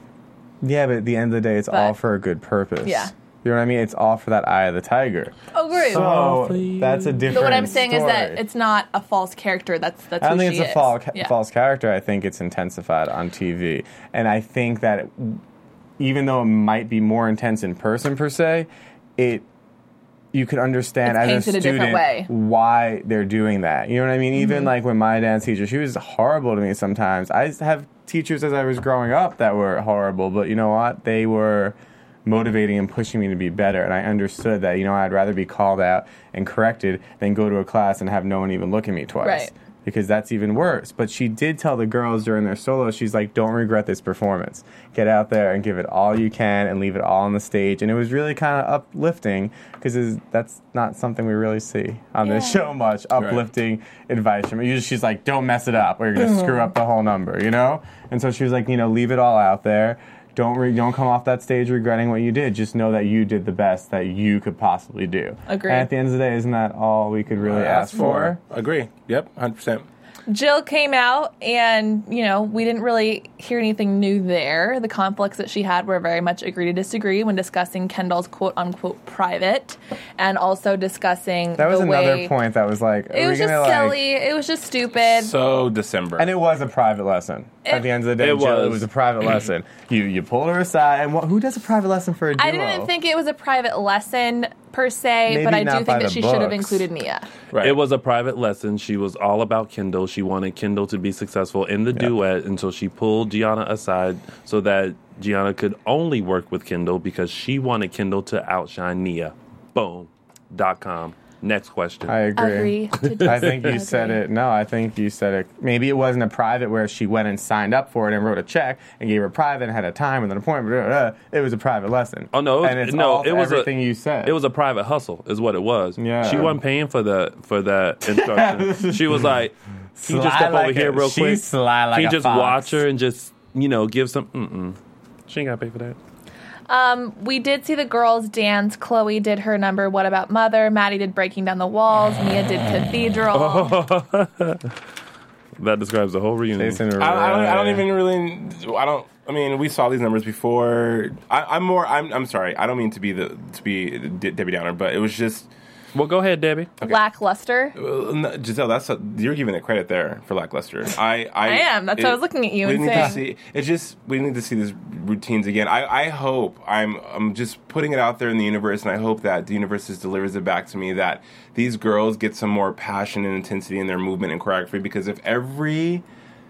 yeah, but at the end of the day, it's But- all for a good purpose. Yeah. You know what I mean? It's all for that eye of the tiger. Agreed. So that's a different. but what I'm saying is that story. it's not a false character. That's that's. I don't who think she it's a is. false, Yeah. false character. I think it's intensified on TV, and I think that it, even though it might be more intense in person per se, it you can understand It's as a painted a different student way. Mm-hmm. why they're doing that. You know what I mean? Even like when my dance teacher, she was horrible to me sometimes. I used to have teachers as I was growing up that were horrible, but you know what? They were motivating and pushing me to be better and I understood that, you know, I'd rather be called out and corrected than go to a class and have no one even look at me twice. Right. because that's even worse. But she did tell the girls during their solo, she's like, don't regret this performance. Get out there and give it all you can and leave it all on the stage. And it was really kind of uplifting because that's not something we really see on this Yeah. show much uplifting advice from her. Usually she's like, don't mess it up or you're going Mm-hmm. to screw up the whole number, you know? And so she was like, you know, leave it all out there. Don't re- don't come off that stage regretting what you did. Just know that you did the best that you could possibly do. Agreed. And at the end of the day, isn't that all we could really ask for? Agree. Yep, 100%. Jill came out, and you know we didn't really hear anything new there. The conflicts that she had were very much agree to disagree when discussing Kendall's quote unquote private, and also discussing That was the another way point that was like, It are was we just gonna, like- silly. It was just stupid. So December. And it was a private lesson. At the end of the day, It it was, it was. was a private lesson. You you pulled her aside, and what, who does a private lesson for a duo? I didn't think it was a private lesson per se, Maybe but I not do by think that the she should have books. included Nia. right. It was a private lesson. She was all about Kendall. She wanted Kendall to be successful in the duet, and so she pulled Gianna aside so that Gianna could only work with Kendall because she wanted Kendall to outshine Nia. Boom. Dot com. Next question. I agree. Agree to I think you disagree. said it. No, I think you said it. Maybe it wasn't a private where she went and signed up for it and wrote a check and gave her private and had a time and an appointment. blah, blah, blah. uh, It was a private lesson. Oh no! It was, and it's no, all it was a- everything you said. It was a private hustle, is what it was. Yeah. she wasn't paying for that for that instruction. she was like, "Can you just Sly step over like here a- real she's quick? sly like Can you a just fox. watch her and just you know give some?" Mm-mm. She ain't got to pay for that. We did see the girls dance. Chloe did her number, What About Mother? Maddie did Breaking Down the Walls. Mia did Cathedral. Oh. That describes the whole reunion. Jason I, I, don't, I don't Roy. even really. I don't. I mean, we saw these numbers before. I, I'm more. I'm. I'm sorry. I don't mean to be the to be De- Debbie Downer, but it was just Well, go ahead, Debbie. Lackluster. uh, no, Giselle. That's a, you're giving it credit there for lackluster. I. I, I am. That's why I was looking at you We and need to saying- see. It's just we need to see these routines again. I. I hope. I'm. I'm just putting it out there in the universe, and I hope that the universe just delivers it back to me that these girls get some more passion and intensity in their movement and choreography because if every